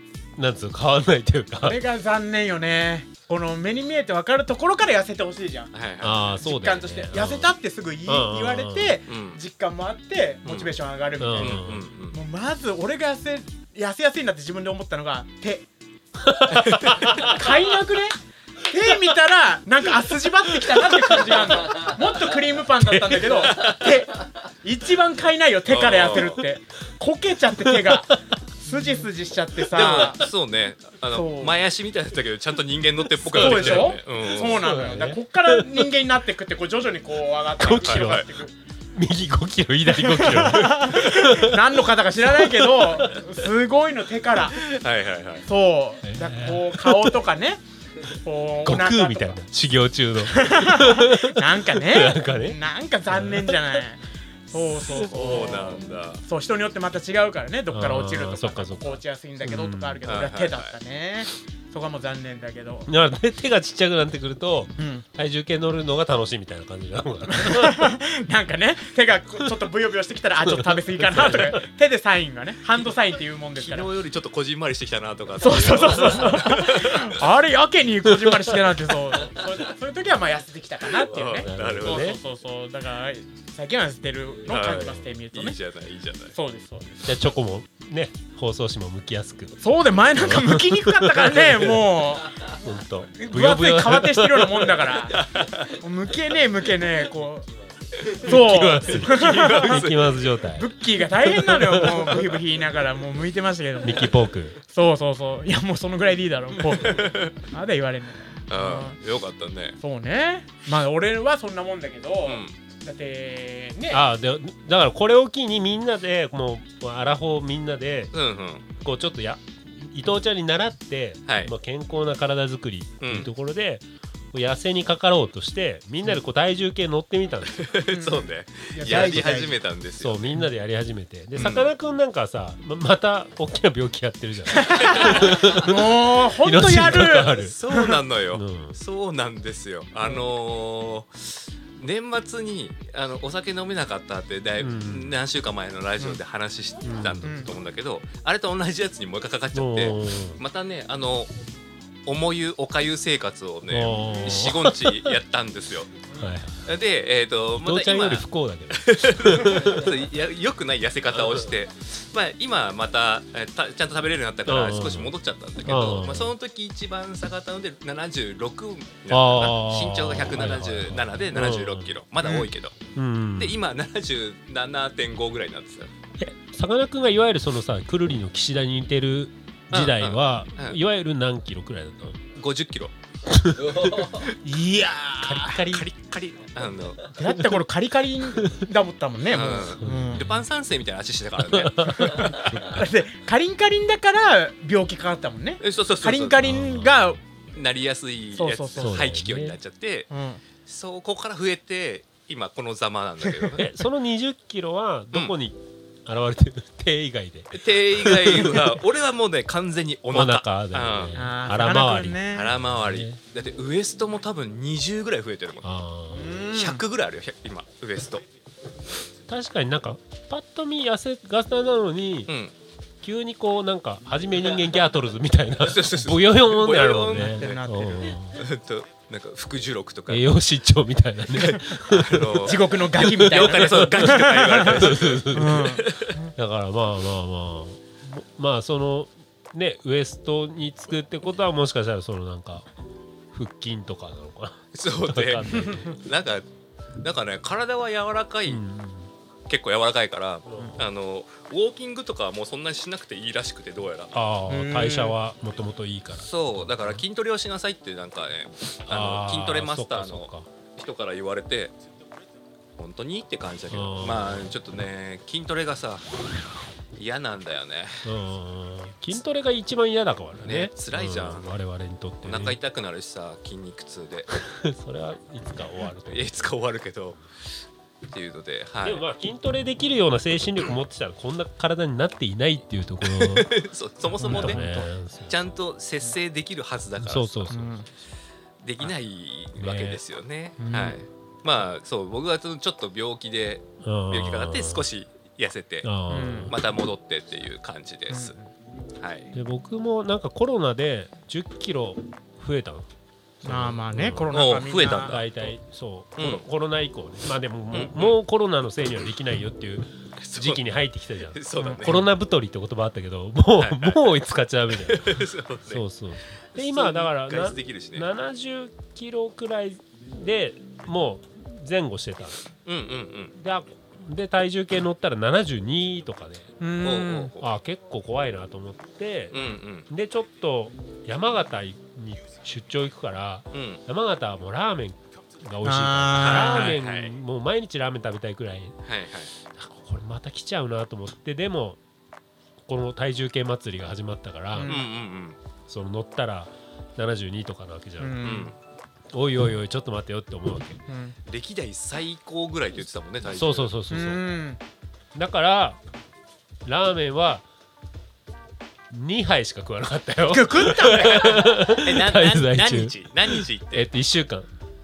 なんつうの変わんないというかこれが残念よねこの目に見えて分かるところから痩せてほしいじゃんはいはああそう実だよ、感ね、として痩せたってすぐ言い言われていうん実感もあってモチベーション上がるみたいなうんうんうんもうまず俺が痩せ痩せやすいなって自分で思ったのが手 買いなくね手見たらなんかあ筋張ってきたなって感じがあ るのもっとクリームパンだったんだけど手一番買いないよ手から痩せる ってこけちゃって手が筋筋しちゃってさでもそうねあそのう前足みたいだったけどちゃんと人間乗ってっぽくなってきたよねそんそうなのよそうだよねだからこっから人間になってくってこう徐々に こう上がって5キロ広がってく右5キロ左5キロ 何の方か知らないけどすごいの手からはいはいはいそう、へーだからこう顔と かねこう悟お腹と空かみたいな 修行中のなんかねなんかねなんか残念じゃないそうそうそそううなんだそう人によってまた違うからねどっから落ちるあーとそっかかそっかこう落ちやすいんだけどとかあるけどうん俺は手だったねそこはもう残念だけどだから手がちっちゃくなってくるとうん体重計乗るのが楽しいみたいな感じなの かななんかね手がこうちょっとブヨブヨしてきたらあちょっと食べ過ぎか なとか手でサインがねハンドサインっていうもんです昨か日らよりちょっとこじんまりしてきたなとかそうそうそうそううそうあれやけにこじんまりしてなんてそうそうそういう時はまあ痩せてきたかなっていうねあーなるほどねそうそうそうそうだから最近は痩せてるのを感じますって見るといねいじゃないいいじゃないそうですそうですじゃあチョコもね包装紙も剥きやすくそうで前なんか向きにくかった からねもほんとう分厚い皮 手してるようなもんだから向けねえ向けねえこうそうきますミッキーマウス状態 ブッキーが大変なのよもうブヒブヒ言いながらもう向いてましたけどミッキーポークそうそうそういやもうそのぐらいでいいだろうこ うまだ言われんのうんよかったねそうねまあ俺はそんなもんだけど、うんだってねああでだからこれを機にみんなでもうアラフォーみんなでうんうんこうちょっとや伊藤ちゃんに習って、はいまあ、健康な体づくりっていうところで、こう痩せにかかろうとしてみんなでこう体重計乗ってみたんですよ、んそうねいやや大事り始めたんですそようみんなでやり始めてうでんさかなクンなんかはさままた大きな病気やってるじゃないもうほ んとやいろんなことがあるるそうなのようんそうなんですよあのー年末にあのお酒飲めなかったってだいうん何週間前のラジオで話してたんだと思うんだけどあれと同じやつにもう一回かかっちゃっておーまたねあの重湯おかゆ生活をねおー45日やったんですよはいでえっ、と伊ま藤ちたゃん今より不幸だけど やよくない痩せ方をして、まあ、今またえーたちゃんと食べれるようになったからうん少し戻っちゃったんだけど、うんまあ、その時一番下がったので76だったかなあー身長が177で76キロまだ多いけど、うんで今77.5ぐらいなんですよさかなクンがいわゆるそのさくるりの岸田に似てる時代は、うんうんうんいわゆる何キロくらいだったの50キロいやカリカリッカリあの、ーだってこれカリカリだもったもんねもう、 ううんん、ルだパン三世みたいな足してたからね ってカリンカリンだから病気かかったもんねえそうそうそうそうカリンカリンが、なりやすいやつそうそうそう排気胸になっちゃってうん、そこから増えて今このざまなんだけどね えその20キロはどこに現れてる、手以外で手以外 は俺はもうね完全におお腹腹だよねあー腹回り、魚くんねうん腹回りねだってウエストも多分20ぐらい増えてるもんあーうん100ぐらいあるよ100今ウエスト確かになんかパッと見痩せがたなのに、うん 急にこうなんか「はじめ人間ギャートルズ」みたいな そうそうそうボヨヨーンってなるもボんヨヨーンねってなってるうんえっとなんか副十六とか栄養失調みたいなね あの地獄のガキみたい妖怪な、そうガキとか言われたりするうだん、からまあまあまあまあそのねウエストにつくってことはもしかしたらそのなんか腹筋とかなのかそうなでわかんないけどなんかなんかね体は柔らかい、結構柔らかいから、あのウォーキングとかはもうそんなにしなくていいらしくてどうやらああうん代謝はもともといいからそうだから筋トレをしなさいってなんかねあのー筋トレマスターそっかそのっか人から言われて本当にって感じだけうどんまあちょっとね筋トレがさ嫌なんだよねうん筋トレが一番嫌だからねね辛いじゃんう我々にとっておね腹痛くなるしさ筋肉痛で それはいつか終わるといつか終わるけどっていうのではでいもまあ筋トレできるような精神力持ってたらこんな体になっていないっていうところそそも そもだねねちゃんと節制できるはずだからそうそうそうできないわけですよねねうんはいまあそう僕はちょっと病気で病気があって少し痩せてあーうんまた戻ってっていう感じです、はいで僕もなんかコロナで1 0キロ増えたのまあまあね、うんコロナ禍もうみんな増えたんだ大体そう、コうんロコロナ以降ねまあでももう,、うんもうコロナのせいにはできないよっていう時期に入ってきたじゃん そうそうだねコロナ太りって言葉あったけど もはいうもう使っちゃダメじゃ んそうだねそうそうで今はだから外な出できるしね70キロくらいでもう前後してたうんうんでで体重計乗ったら72とかでううんんおうおうおうあ結構怖いなと思ってう、んでちょっと山形に出張行くからうんうん山形はもうラーメンが美味しいからあラーーメン、はいはいもう毎日ラーメン食べたいくらいはいはいあこれまた来ちゃうなと思ってでもこの体重計祭りが始まったから、ううんんうんその乗ったら72とかなわけじゃん、うんうんうんおいおいおいちょっと待ってよって思うわけ、うん歴代最高ぐらいって言ってたもんね体重そうそうそううそうそう、んだからラーメンは2杯しか食わなかったよ食ったねえ なな滞在中何日何日行っえってと1週間